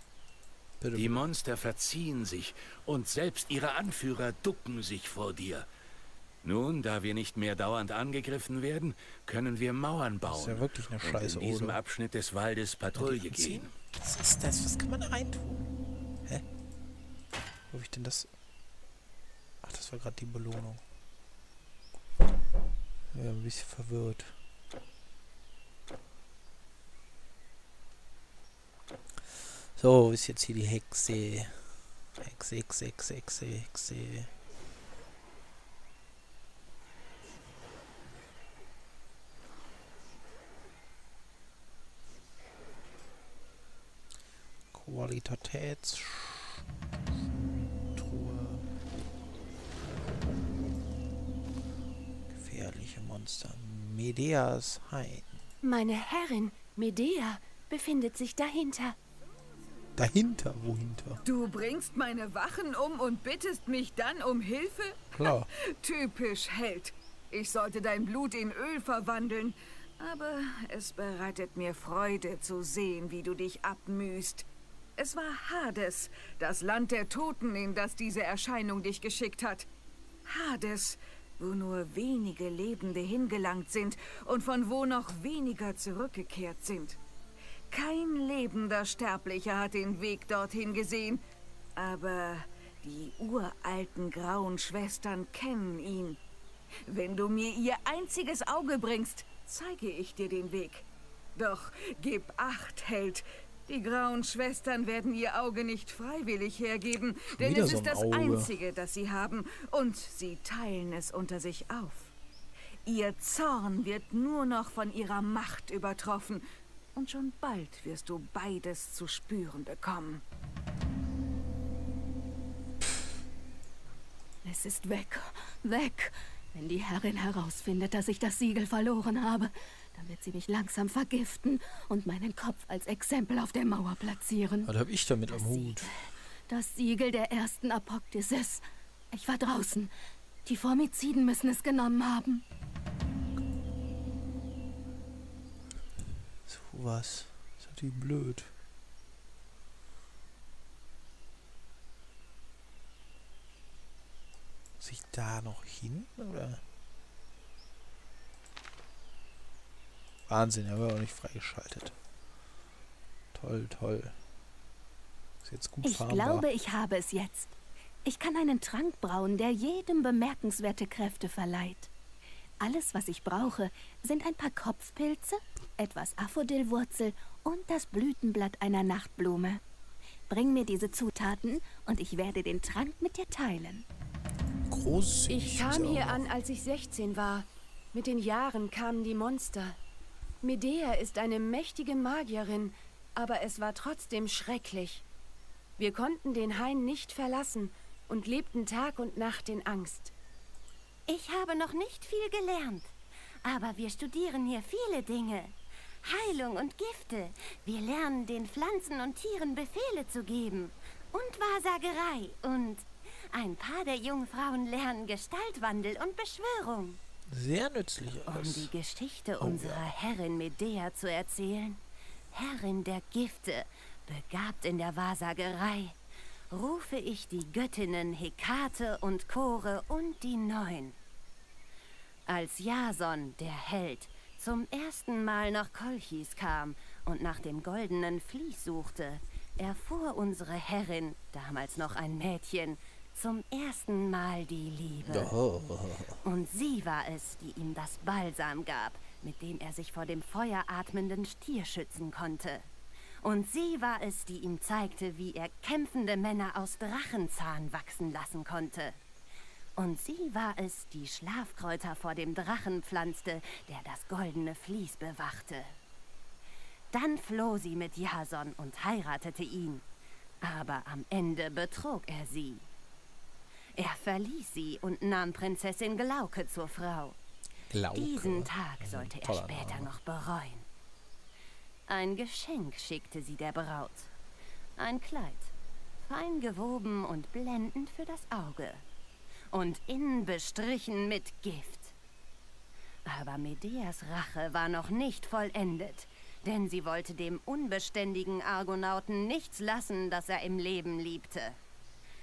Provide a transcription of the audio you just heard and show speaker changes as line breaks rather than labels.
Bitte.
Die Monster verziehen sich und selbst ihre Anführer ducken sich vor dir. Nun, da wir nicht mehr dauernd angegriffen werden, können wir Mauern bauen.
Das ist ja wirklich eine
und
Scheiße,
in diesem
oder?
Abschnitt des Waldes Patrouille gehen.
Was ist das? Was kann man da reintun? Hä? Wo hab ich denn das? Ach, das war gerade die Belohnung. Ja, ein bisschen verwirrt. So, ist jetzt hier die Hexe? Hexe, Hexe, Hexe, Hexe, Hexe. Qualitätstruhe. Monster. Medeas Hain.
Meine Herrin, Medea, befindet sich dahinter.
Dahinter, wohinter?
Du bringst meine Wachen um und bittest mich dann um Hilfe?
Klar.
Typisch Held. Ich sollte dein Blut in Öl verwandeln. Aber es bereitet mir Freude zu sehen, wie du dich abmühst. Es war Hades, das Land der Toten, in das diese Erscheinung dich geschickt hat. Hades, wo nur wenige Lebende hingelangt sind und von wo noch weniger zurückgekehrt sind. Kein lebender Sterblicher hat den Weg dorthin gesehen, aber die uralten grauen Schwestern kennen ihn. Wenn du mir ihr einziges Auge bringst, zeige ich dir den Weg. Doch gib acht, Held. Die grauen Schwestern werden ihr Auge nicht freiwillig hergeben, denn es
so
ist das
Auge.
einzige, das sie haben, und sie teilen es unter sich auf. Ihr Zorn wird nur noch von ihrer Macht übertroffen, und schon bald wirst du beides zu spüren bekommen.
Es ist weg, weg. Wenn die Herrin herausfindet, dass ich das Siegel verloren habe, dann wird sie mich langsam vergiften und meinen Kopf als Exempel auf der Mauer platzieren.
Was hab ich damit
das am
Hut?
Siegel, das Siegel der ersten Apoktisis. Ich war draußen. Die Formiziden müssen es genommen haben.
So was. Das Ist natürlich blöd. Muss ich da noch hin? Oder? Wahnsinn, er war auch nicht freigeschaltet. Toll, toll. Ist jetzt gut
Ich
fahrbar.
glaube, ich habe es jetzt. Ich kann einen Trank brauen, der jedem bemerkenswerte Kräfte verleiht. Alles, was ich brauche, sind ein paar Kopfpilze, etwas Aphodilwurzel und das Blütenblatt einer Nachtblume. Bring mir diese Zutaten und ich werde den Trank mit dir teilen.
Großzügig
Ich kam
er
hier an, als ich 16 war. Mit den Jahren kamen die Monster. Medea ist eine mächtige Magierin, aber es war trotzdem schrecklich. Wir konnten den Hain nicht verlassen und lebten Tag und Nacht in Angst.
Ich habe noch nicht viel gelernt, aber wir studieren hier viele Dinge. Heilung und Gifte. Wir lernen den Pflanzen und Tieren Befehle zu geben. Und Wahrsagerei. Und ein paar der jungen Frauen lernen Gestaltwandel und Beschwörung.
Sehr nützlich
Um
alles.
die Geschichte
Oh,
unserer
ja.
Herrin Medea zu erzählen. Herrin der Gifte, begabt in der Wahrsagerei, rufe ich die Göttinnen Hekate und Chore und die Neun. Als Jason, der Held, zum ersten Mal nach Kolchis kam und nach dem goldenen Vlies suchte, erfuhr unsere Herrin, damals noch ein Mädchen, zum ersten Mal die Liebe.
Oh.
Und sie war es, die ihm das Balsam gab, mit dem er sich vor dem feueratmenden Stier schützen konnte. Und sie war es, die ihm zeigte, wie er kämpfende Männer aus Drachenzahn wachsen lassen konnte. Und sie war es, die Schlafkräuter vor dem Drachen pflanzte, der das goldene Vlies bewachte. Dann floh sie mit Jason und heiratete ihn. Aber am Ende betrog er sie. Er verließ sie und nahm Prinzessin Glauke zur Frau.
Glauke.
Diesen Tag sollte er später
Name.
noch bereuen. Ein Geschenk schickte sie der Braut. Ein Kleid, fein gewoben und blendend für das Auge. Und innen bestrichen mit Gift. Aber Medeas Rache war noch nicht vollendet, denn sie wollte dem unbeständigen Argonauten nichts lassen, das er im Leben liebte.